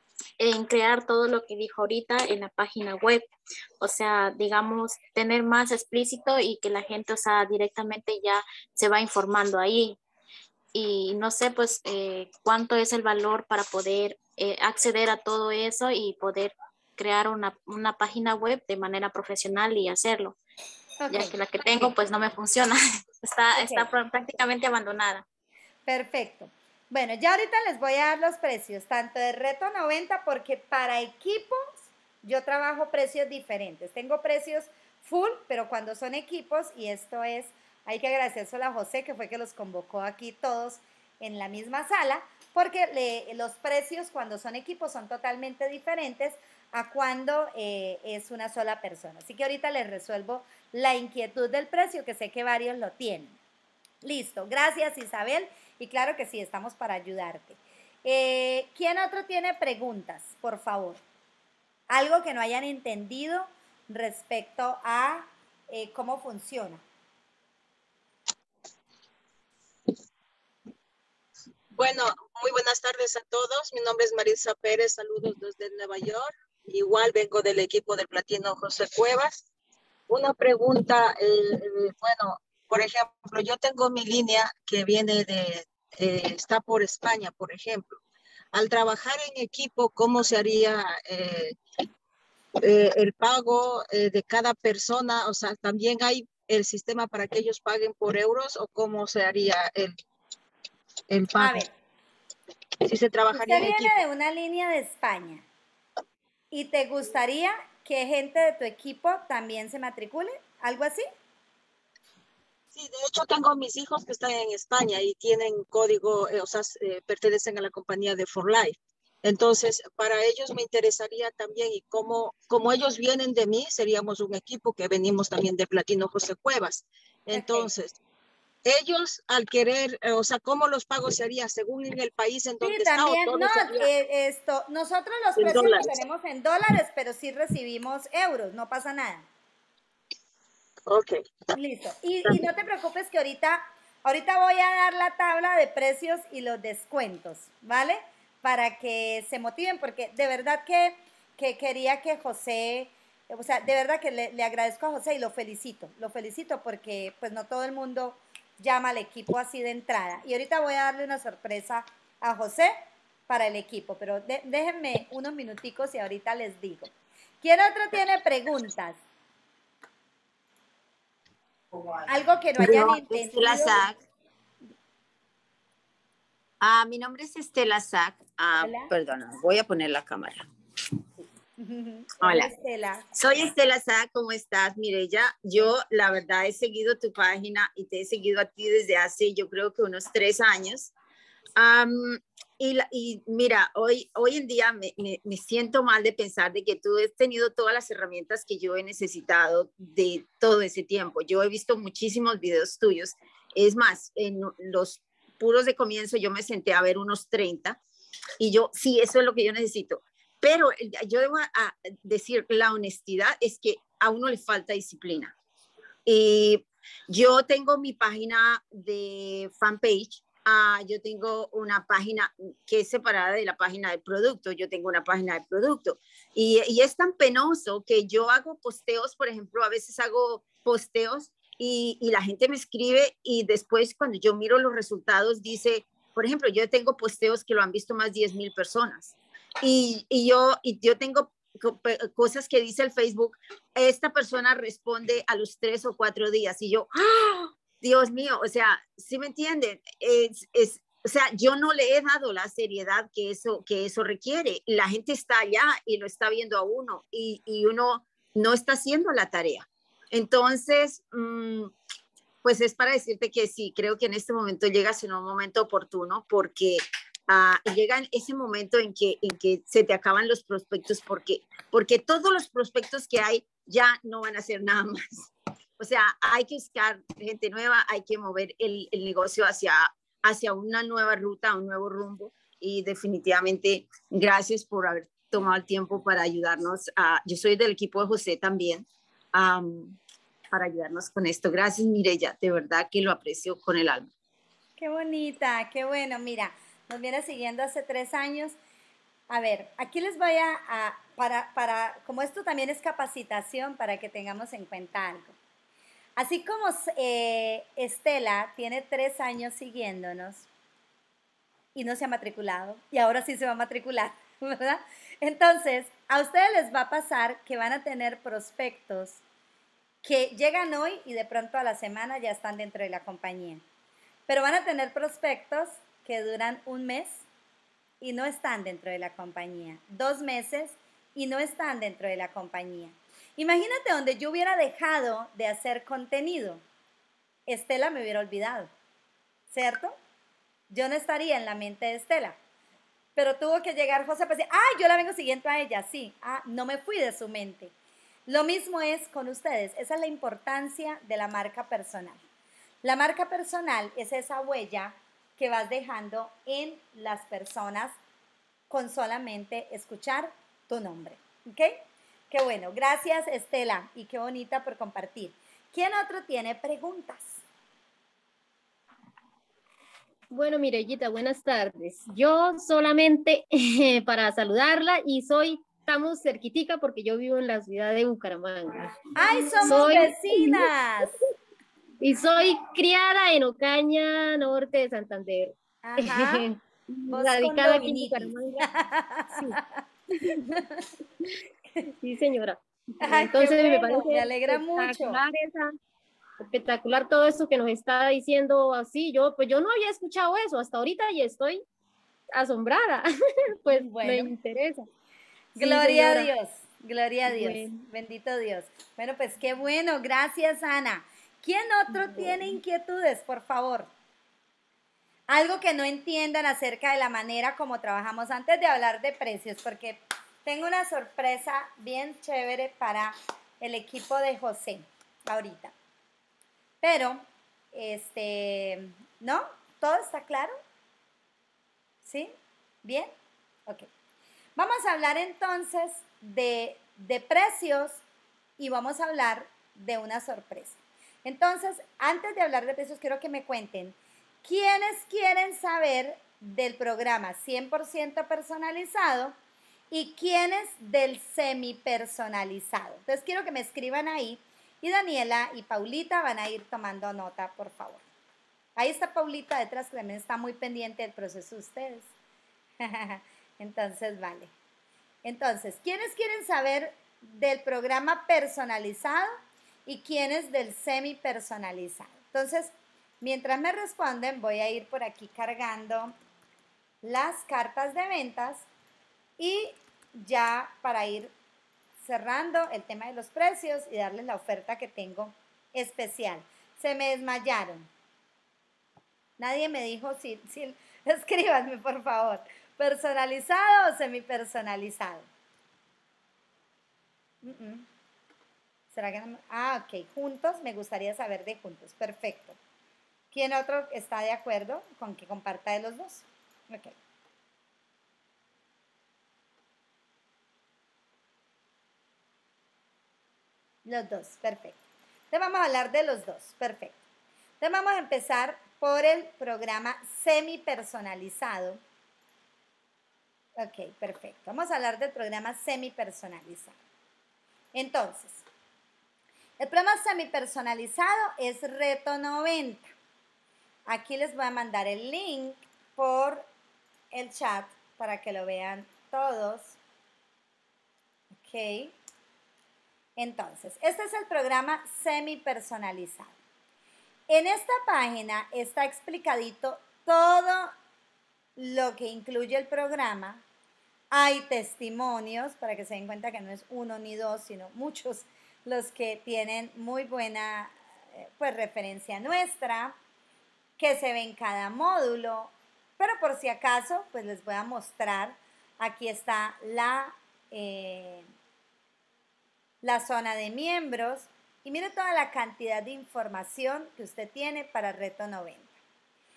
en crear todo lo que dijo ahorita en la página web. O sea, digamos, tener más explícito y que la gente, o sea, directamente ya se va informando ahí y no sé pues eh, cuánto es el valor para poder eh, acceder a todo eso y poder crear una, una, página web de manera profesional y hacerlo. Ya que la que tengo pues no me funciona, está, está prácticamente abandonada. Perfecto. Bueno, ya ahorita les voy a dar los precios, tanto de reto 90 porque para equipos yo trabajo precios diferentes. Tengo precios full, pero cuando son equipos, y esto es hay que agradecer a José, que fue que los convocó aquí todos en la misma sala, porque los precios cuando son equipos son totalmente diferentes a cuando eh, es una sola persona. Así que ahorita les resuelvo la inquietud del precio, que sé que varios lo tienen. Listo, gracias Isabel. Y claro que sí, estamos para ayudarte. Eh, ¿Quién otro tiene preguntas, por favor? Algo que no hayan entendido respecto a eh, cómo funciona. Bueno, muy buenas tardes a todos. Mi nombre es Marisa Pérez. Saludos desde Nueva York. Igual vengo del equipo del Platino José Cuevas. Una pregunta, eh, bueno, por ejemplo, yo tengo mi línea que viene de, eh, está por España, por ejemplo. Al trabajar en equipo, ¿cómo se haría el pago de cada persona? O sea, ¿también hay el sistema para que ellos paguen por euros o cómo se haría el, el pago. A ver. Si se trabajaría Usted viene de una línea de España y te gustaría que gente de tu equipo también se matricule, algo así. Sí, de hecho tengo mis hijos que están en España y tienen código, eh, o sea, eh, pertenecen a la compañía de For Life. Entonces, para ellos me interesaría también, y como, como ellos vienen de mí, seríamos un equipo que venimos también de Platino José Cuevas. Entonces, ellos al querer, eh, o sea, cómo los pagos se harían según en el país en donde sí, también, no, eh, esto, nosotros los precios los tenemos en dólares, pero sí recibimos euros, no pasa nada. Ok. Listo. Y, y, no te preocupes que ahorita, ahorita voy a dar la tabla de precios y los descuentos, ¿vale? Para que se motiven, porque de verdad que, que quería que José, o sea, de verdad que le, le agradezco a José y lo felicito, lo felicito porque pues no todo el mundo llama al equipo así de entrada. Y ahorita voy a darle una sorpresa a José para el equipo, pero déjenme unos minuticos y ahorita les digo. ¿Quién otro tiene preguntas? Algo que no hayan entendido. Ah, mi nombre es Estela Sack. Ah, perdona, voy a poner la cámara. Hola, Estela. Soy Estela Sá, ¿cómo estás? Mire, ya yo la verdad he seguido tu página y te he seguido a ti desde hace yo creo que unos tres años. Y, mira, hoy, hoy en día me, me, siento mal de pensar de que tú has tenido todas las herramientas que yo he necesitado de todo ese tiempo. Yo he visto muchísimos videos tuyos. Es más, en los puros de comienzo yo me senté a ver unos 30 y yo, sí, eso es lo que yo necesito. Pero yo debo a decir, la honestidad es que a uno le falta disciplina. Y yo tengo mi página de fanpage Ah, yo tengo una página que es separada de la página de producto, yo tengo una página de producto y, y, es tan penoso que yo hago posteos, por ejemplo, a veces hago posteos y, y, la gente me escribe y después cuando yo miro los resultados dice, por ejemplo, yo tengo posteos que lo han visto más de 10 mil personas y, y, yo, y yo tengo cosas que dice el Facebook, esta persona responde a los tres o cuatro días y yo, ¡ah! Dios mío, o sea, ¿sí me entienden? Es, es, o sea, yo no le he dado la seriedad que eso, que eso requiere. La gente está allá y lo está viendo a uno y, y uno no está haciendo la tarea. Entonces, mm, pues es para decirte que sí, creo que en este momento llegas en un momento oportuno porque uh, llega ese momento en que, en que se te acaban los prospectos porque, porque todos los prospectos que hay ya no van a hacer nada más. O sea, hay que buscar gente nueva, hay que mover el, el negocio hacia, hacia una nueva ruta, un nuevo rumbo. Y definitivamente, gracias por haber tomado el tiempo para ayudarnos. A, yo soy del equipo de José también, para ayudarnos con esto. Gracias, Mireya, de verdad que lo aprecio con el alma. Qué bonita, qué bueno. Mira, nos viene siguiendo hace tres años. A ver, aquí les voy a, a para, para, como esto también es capacitación, para que tengamos en cuenta algo. Así como eh, Estela tiene tres años siguiéndonos y no se ha matriculado, y ahora sí se va a matricular, ¿verdad? Entonces, a ustedes les va a pasar que van a tener prospectos que llegan hoy y de pronto a la semana ya están dentro de la compañía. Pero van a tener prospectos que duran un mes y no están dentro de la compañía, dos meses y no están dentro de la compañía. Imagínate donde yo hubiera dejado de hacer contenido. Estela me hubiera olvidado, ¿cierto? Yo no estaría en la mente de Estela. Pero tuvo que llegar José para decir, ah, yo la vengo siguiendo a ella, sí, ah, no me fui de su mente. Lo mismo es con ustedes, esa es la importancia de la marca personal. La marca personal es esa huella que vas dejando en las personas con solamente escuchar tu nombre, ¿ok? Qué bueno, gracias Estela y qué bonita por compartir. ¿Quién otro tiene preguntas? Bueno, Mirellita, buenas tardes. Yo solamente para saludarla y soy, estamos cerquitica porque yo vivo en la ciudad de Bucaramanga. ¡Ay, somos vecinas! Y soy criada en Ocaña, norte de Santander. Ajá. Radicada aquí en Bucaramanga. Sí, señora. Entonces me parece me alegra mucho. espectacular todo eso que nos está diciendo así. Yo, pues yo no había escuchado eso hasta ahorita y estoy asombrada. pues me interesa. Gloria a Dios, gloria a Dios, bendito Dios. Bueno, pues qué bueno, gracias Ana. ¿Quién otro tiene inquietudes, por favor? Algo que no entiendan acerca de la manera como trabajamos antes de hablar de precios, porque tengo una sorpresa bien chévere para el equipo de José ahorita. Pero, este, ¿no? ¿Todo está claro? ¿Sí? ¿Bien? Ok. Vamos a hablar entonces de, de precios y vamos a hablar de una sorpresa. Entonces, antes de hablar de precios, quiero que me cuenten, ¿quiénes quieren saber del programa 100% personalizado? Y quiénes del semi personalizado. Entonces quiero que me escriban ahí y Daniela y Paulita van a ir tomando nota, por favor. Ahí está Paulita detrás, que también está muy pendiente del proceso de ustedes. Entonces, vale. Entonces, ¿quiénes quieren saber del programa personalizado y quiénes del semi personalizado? Entonces, mientras me responden, voy a ir por aquí cargando las cartas de ventas y ya para ir cerrando el tema de los precios y darles la oferta que tengo especial. Se me desmayaron. Nadie me dijo si, si Escríbanme, por favor. ¿Personalizado o semipersonalizado? ¿Será que no? Ah, ok. Juntos, me gustaría saber de juntos. Perfecto. ¿Quién otro está de acuerdo con que comparta de los dos? Ok. Los dos, perfecto. Entonces vamos a hablar de los dos, perfecto. Entonces vamos a empezar por el programa semi personalizado. Ok, perfecto. Vamos a hablar del programa semi personalizado. Entonces, el programa semi personalizado es Reto 90. Aquí les voy a mandar el link por el chat para que lo vean todos. Ok. Entonces, este es el programa semi personalizado. En esta página está explicadito todo lo que incluye el programa. Hay testimonios para que se den cuenta que no es uno ni dos, sino muchos los que tienen muy buena eh, pues, referencia nuestra, que se ve en cada módulo. Pero por si acaso, pues les voy a mostrar. Aquí está la... Eh, la zona de miembros y mire toda la cantidad de información que usted tiene para Reto 90.